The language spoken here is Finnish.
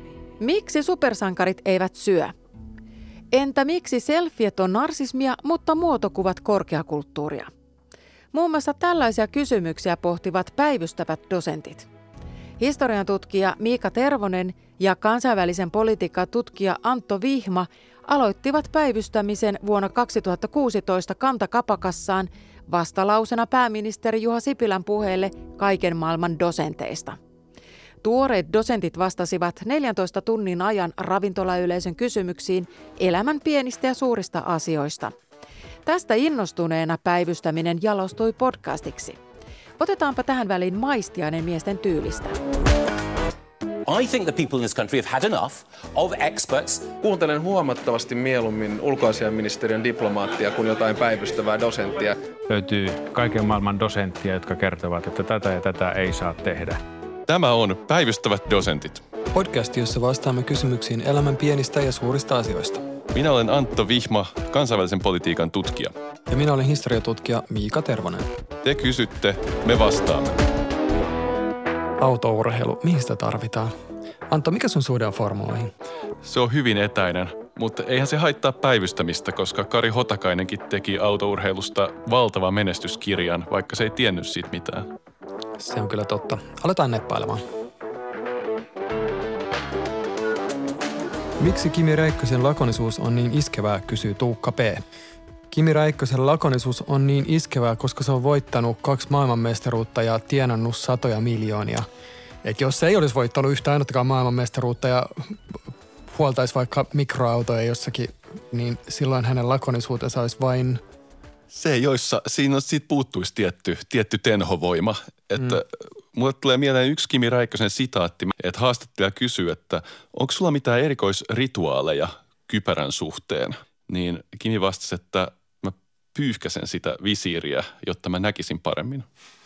Miksi supersankarit eivät syö? Entä miksi selfiet on narsismia, mutta muotokuvat korkeakulttuuria? Muun muassa tällaisia kysymyksiä pohtivat päivystävät dosentit. Historian tutkija Miika Tervonen ja kansainvälisen politiikan tutkija Antto Vihma aloittivat päivystämisen vuonna 2016 kantakapakassaan vastalausena pääministeri Juha Sipilän puheelle kaiken maailman dosenteista. Tuoreet dosentit vastasivat 14 tunnin ajan ravintolayleisön kysymyksiin elämän pienistä ja suurista asioista. Tästä innostuneena päivystäminen jalostui podcastiksi. Otetaanpa tähän väliin maistiainen miesten tyylistä. I think the people in this country have had enough of experts. Kuuntelen huomattavasti mieluummin ulkoasiaministeriön diplomaattia kuin jotain päivystävää dosenttia. Löytyy kaiken maailman dosenttia, jotka kertovat, että tätä ja tätä ei saa tehdä. Tämä on Päivystävät dosentit. Podcast, jossa vastaamme kysymyksiin elämän pienistä ja suurista asioista. Minä olen Antto Vihma, kansainvälisen politiikan tutkija. Ja minä olen historiatutkija Miika Tervonen. Te kysytte, me vastaamme. Autourheilu, mihin sitä tarvitaan? Antto, mikä sun suhde on formuloihin? Se on hyvin etäinen, mutta eihän se haittaa päivystämistä, koska Kari Hotakainenkin teki autourheilusta valtavan menestyskirjan, vaikka se ei tiennyt siitä mitään. Se on kyllä totta. Aletaan neppailemaan. Miksi Kimi Räikkösen lakonisuus on niin iskevää, kysyy Tuukka P. Kimi Räikkösen lakonisuus on niin iskevää, koska se on voittanut kaksi maailmanmestaruutta ja tienannut satoja miljoonia. Et jos se ei olisi voittanut yhtä ainoatakaan maailmanmestaruutta ja huoltaisi vaikka mikroautoja jossakin, niin silloin hänen lakonisuutensa olisi vain Se, joissa siinä on, siitä puuttuisi tietty, tietty tenhovoima. Että mm. Mulle tulee mieleen yksi Kimi Räikkösen sitaatti, että haastattelija kysyy, että onko sulla mitään erikoisrituaaleja kypärän suhteen? Niin Kimi vastasi, että mä pyyhkäsen sitä visiiriä, jotta mä näkisin paremmin.